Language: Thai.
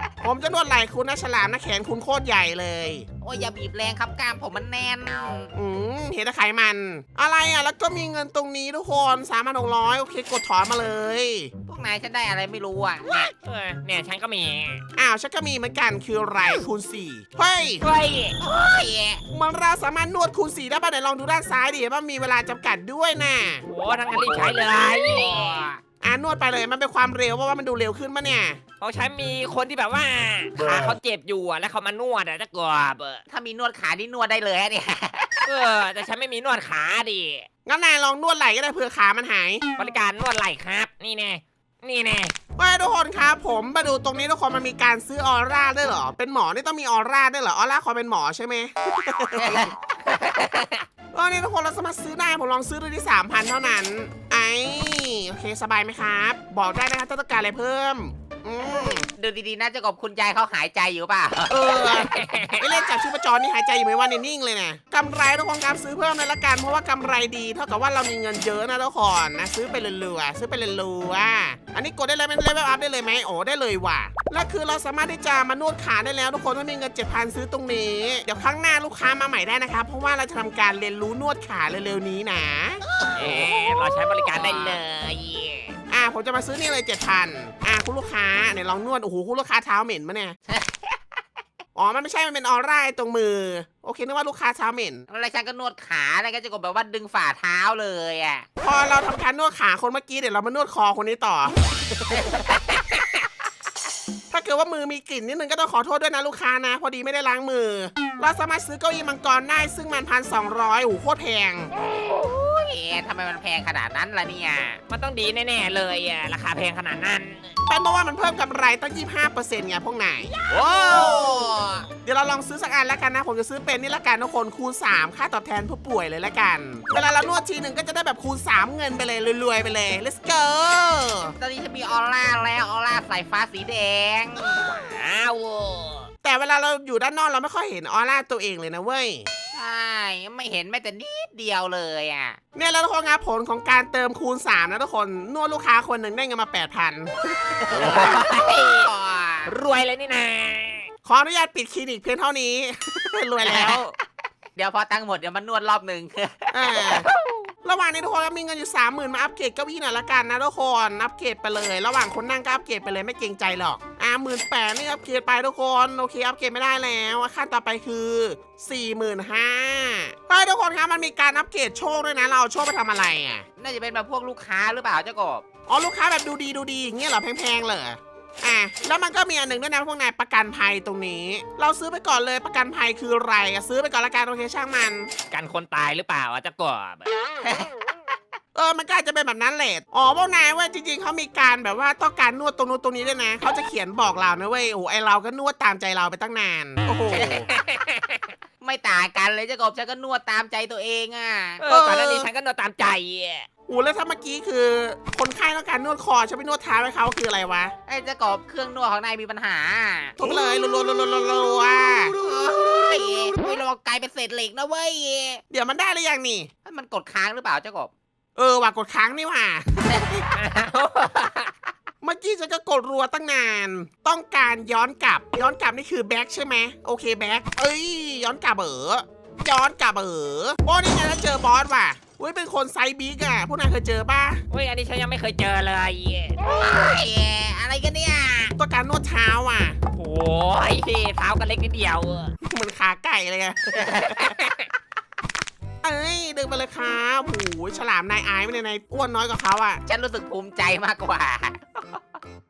ผมจะนวดไหล่คุณนะฉลามนะแขนคุณโคตรใหญ่เลย โอ้ยอย่าบีบแรงครับกล้ามผมมันแน่น อืมเห็นแต่ไขมัน อะไรอะ แล้วก็มีเงินตรงนี้ทุกคนสามพันหกร้อยโอเคกดถอนมาเลย พวกนายฉันได้อะไรไม่รู้อะ เออเนี่ยฉันก็มีอ้าวฉันก็มีเหมือนกันคืออะไรคูณสี่เฮ้ย เฮ้ยโอ้ยมันเราสามารถนวดคูณสี่ได้ป่ะไหนลองดูด้านซ้ายดิว่ามีเวลาจำกัดด้วยนะโหทั้งนั้นรีบใช้เลยอ่า นวดไปเลย มันเป็นความเร็วเพราะว่ามันดูเร็วขึ้นปะเนี่ย ของฉันมีคนที่แบบว่าขาเขาเจ็บอยู่อะแล้วเขามานวดอะจะกรอบอะถ้ามีนวดขานี่นวดได้เลยอะเนี่ย เออ แต่ฉันไม่มีนวดขาดิงั้นนายลองนวดไหล่ก็ได้เผื่อขามันหาย บริการนวดไหล่ครับ นี่แน่นี่แน่เฮ้ยทุกคนครับผมมาดูตรงนี้ทุกคนมันมีการซื้อออร่าด้วยเหรอ เป็นหมอนี่ต้องมีออร่าด้วยเหรอ ออร่าขอเป็นหมอใช่ไหม เออนี่ทุกคนเราสามารถซื้อได้ผมลองซื้อดูที่สามพันเท่านั้น ไอโอเคสบายไหมครับ บอกได้นะครับถ้าต้องการอะไรเพิ่ม อืมดูดีๆนะเจ้ากบคุณยายเขาหายใจอยู่เปล่าเออไม่เล่นจากชีพจรนี่หายใจอยู่ไหมว่าในนิ่งเลยนะกำไรทุกคนครับซื้อเพิ่มเลยละกันเพราะว่ากำไรดี เท่ากับว่าเรามีเงินเยอะนะทุกคนนะซื้อไปเรื่อยๆซื้อไปเรื่อยๆอันนี้กดได้เลยไหมเลเวลอัพได้เลยไหมโอ้ได้เลยว่ะและคือเราสามารถที่จะมานวดขาได้แล้ว ทุกคนถ้ามีเงิน7,000ซื้อตรงนี้ เดี๋ยวครั้งหน้าลูกค้ามาใหม่ได้นะครับเพราะว่าเราจะทำการเรียนรู้นวดขาเร็วๆนี้นะ เออเราใช้บริการได้เลยอ่า ผมจะมาซื้อนี่เลย7,000อ่าคุณลูกค้าเนี่ยลองนวด โอ้โหคุณลูกค้าเท้าเหม็นมะเนี่ย อ๋อ มันไม่ใช่ มันเป็นออร่าไอ้ตรงมือ โอเคนึกว่าลูกค้าเท้าเหม็น แล้วฉันก็นวดขาแล้วก็เจ้ากบแบบว่าดึงฝ่าเท้าเลยอะ พอเราทำการนวดขาคนเมื่อกี้เดี๋ยวเรามานวดคอคนนี้ต่อ ถ้าเกิดว่ามือมีกลิ่นนิดนึงก็ต้องขอโทษด้วยนะลูกค้านะ พอดีไม่ได้ล้างมือ เราสามารถซื้อเก้าอี้มังกรได้ซึ่งมันพันสองร้อยโอ้โหโคตรแพง เอ๊ะทำไมมันแพงขนาดนั้นล่ะเนี่ย มันต้องดีแน่ๆเลยอะราคาแพงขนาดนั้น เป็นเพราะว่ามันเพิ่มกำไรตั้ง 25%ไงพวกนาย โอ้เดี๋ยวเราลองซื้อสักอันแล้วกันนะ ผมจะซื้อเป็นนี่ละกันทุกคนคูณ 3 ค่าตอบแทนผู้ป่วยเลยละกัน เวลาเรานวดทีหนึ่งก็จะได้แบบคูณ 3 เงินไปเลยรวยๆไปเลย let's go ตอนนี้ฉันมีออร่าแล้วออร่าสายฟ้าสีแดงอ้าวแต่เวลาเราอยู่ด้านนอกเราไม่ค่อยเห็นออร่าตัวเองเลยนะเว้ยใช่ ไม่เห็นแม้แต่นิดเดียวเลยอะ เนี่ยแล้วทุกคนครับผลของการเติมคูณ 3 นะทุกคน นวดลูกค้าคนหนึ่งได้เงินมา8,000รวยเลยนี่นาขออนุญาตปิดคลินิกเพียงเท่านี้ รวยแล้ว เดี๋ยวพอตังค์หมดเดี๋ยวมันนวดรอบหนึ่งอ่าระหว่างนี้ทุกคนก็มีเงินอยู่สามหมื่นมาอัปเกรดเก้าอี้หน่อยละกันนะทุกคน อัปเกรดไปเลย ระหว่างคนนั่งก็อัปเกรดไปเลยไม่เกรงใจหรอก อ่าหมื่นแปดนี่อัปเกรดไปทุกคน โอเคอัปเกรดไม่ได้แล้วขั้นต่อไปคือสี่หมื่นห้าเฮ้ยทุกคนครับมันมีการอัปเกรดโชคด้วยนะ เราเอาโชคไปทำอะไรอะ น่าจะเป็นแบบพวกลูกค้าหรือเปล่าเจ้ากบอ๋อลูกค้าแบบดูดีดูดีอย่างเงี้ยเหรอแพงๆเลยอะแล้วมันก็มีอันหนึ่งด้วยนะพวกนายประกันภัยตรงนี้ เราซื้อไปก่อนเลยประกันภัยคืออะไรอะซื้อไปก่อนละกันโอเคช่างมัน กันคนตายหรือเปล่าอะจะกรอบ เออ มันก็อาจจะเป็นแบบนั้นแหละ อ๋อพวกนายเว่าจริงๆ เขามีการแบบว่าต้องการนวดตรงนู้นตรงนี้ด้วยนะ เขาจะเขียนบอกเรานะเว้ย โอ้ไอเราก็นวดตามใจเราไปตั้งนาน โอ้โห ไม่ต่างกันเลยเจ้ากบฉันก็นวดตามใจตัวเองอะเออก่อนหน้านี้ฉันก็นวดตามใจอะโอ้แล้วถ้าเมื่อกี้คือ คนไข้ต้องการนวดคอฉันไปนวดเท้าให้เขาคืออะไรวะ ไอ้เจ้ากบเครื่องนวดของนายมีปัญหาทุบเลยรัวๆๆๆๆอะเฮ้ยไม่ระวังกลายเป็นเศษเหล็กนะเว้ยเดี๋ยวมันได้หรือยังนี่ มันกดค้างหรือเปล่าเจ้ากบ เออว่ะกดค้างนี่ว่ะเมื่อกี้ฉันก็กดรัวตั้งนาน ต้องการย้อนกลับ ย้อนกลับนี่คือแบ็คใช่ไหมโอเคแบ็คเอ้ย ย้อนกลับเออย้อนกลับเออโอ้นี่ไงแล้วเจอบอสว่ะอุ้ยเป็นคนไซส์บิ๊กอะพวกนายเคยเจอป่ะเฮ้ยอันนี้ฉันยังไม่เคยเจอเลยเฮ้ยอะไรกันเนี่ย ต้องการนวดเท้าอะโอ้ยเท้าก็เล็กนิดเดียว เหมือนขาไก่เลยไง เอ้ยดึงไปเลยครับโอ้โหฉลามนายอายไม่เลยนายอ้วนน้อยกว่าเขาอะฉันรู้สึกภูมิใจมากกว่า